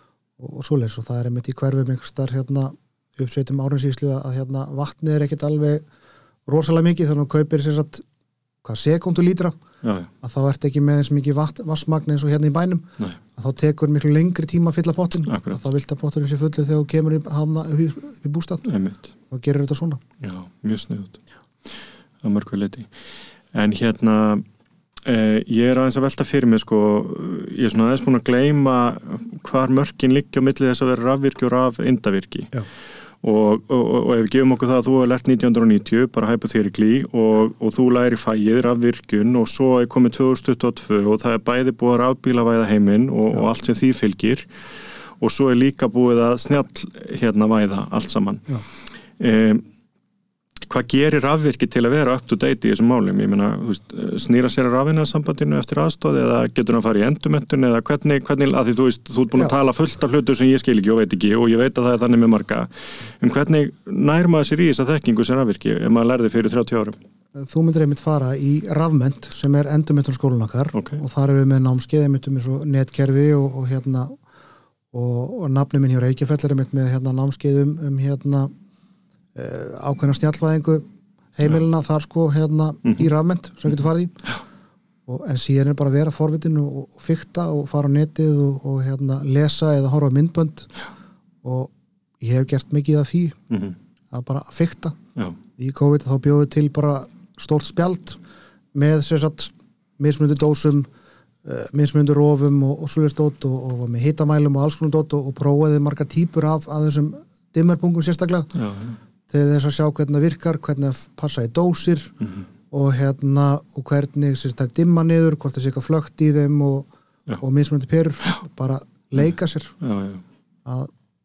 og, og svoleiðis og það er einmitt í hverfum einhvers þar hérna uppsveitum árinsýslu að hérna vatnið er ekkit alveg rosalega mikið þannig að þú kaupir sér satt hvað sekundu lítra já, já, að þá ert ekki með eins mikið vat, vassmagn eins og hérna í bænum nei, að þá tekur miklu lengri tíma að fylla pottin Akkurat. að þá vilt að pottinum sé fullu þegar þú kemur í, hana, upp, í, upp í bústað einmitt og gerir þetta svona já, mjög sniðut að mörgu leiti en hérna eh, ég er aðeins að velta fyrir mig sko, ég er svona aðeins búin að gleyma hvar mörkin liggja á milli þess að vera rafvirkja og rafindavirki Já. og, og, og, og ef við gefum okkur það að þú hefur lært 1990 bara hypothetically og, og þú læri fæið rafvirkjun og svo er komið 2022 og það er bæði búið að rafbílavæða heiminn og, og allt sem því fylgir og svo er líka búið að snjall hérna væða allt saman Já. um, hvað gerir rafvirki til að vera up to date í þessum málum, ég meina þú veist, snýra sér að rafina sambandinu eftir aðstóð eða getur hann að fara í endumöntun eða hvernig, hvernig að því þú veist, þú ert búin að Já. tala fullt af hlutur sem ég skil ekki og veit ekki og ég veit að það er þannig með marga en hvernig nær maður sér í þessa þekkingu sem rafvirki ef maður lærði fyrir 30 árum Þú myndir einmitt fara í rafmönd sem er endurmöntun skólan okkar Ok. og þar erum við með námskeið einmitt um eins og netkerfi og, og hérna og, og nafnum minn hjá Reykjafell er einmitt með hérna námskeið um, um hérna uh, ákveðna snjallvæðingu heimilina þar sko hérna í rafmönd sem getur farið í og, en síðan er bara að vera forvitin og, og fykta og fara á netið og, og hérna lesa eða horfa á myndbönd og ég hef gert mikið af því mm að bara fykta Já, í COVID þá bjóðu til bara stórt spjald með sem sagt mismunandi dósum eh, mismunandi rofum og, og svoleiðist dót og, og var með hitamælum og alls konar dót og, og prófaði margar típur af, af þessum dimmerpungum sérstaklega já, til þess að sjá hvernig það virkar, hvernig það passa í dósir Mhm. og hérna og hvernig sér það dimma niður, hvort það sé eitthvað flögt í þeim og, Já. og mismunandi perur bara leika sér já, já. að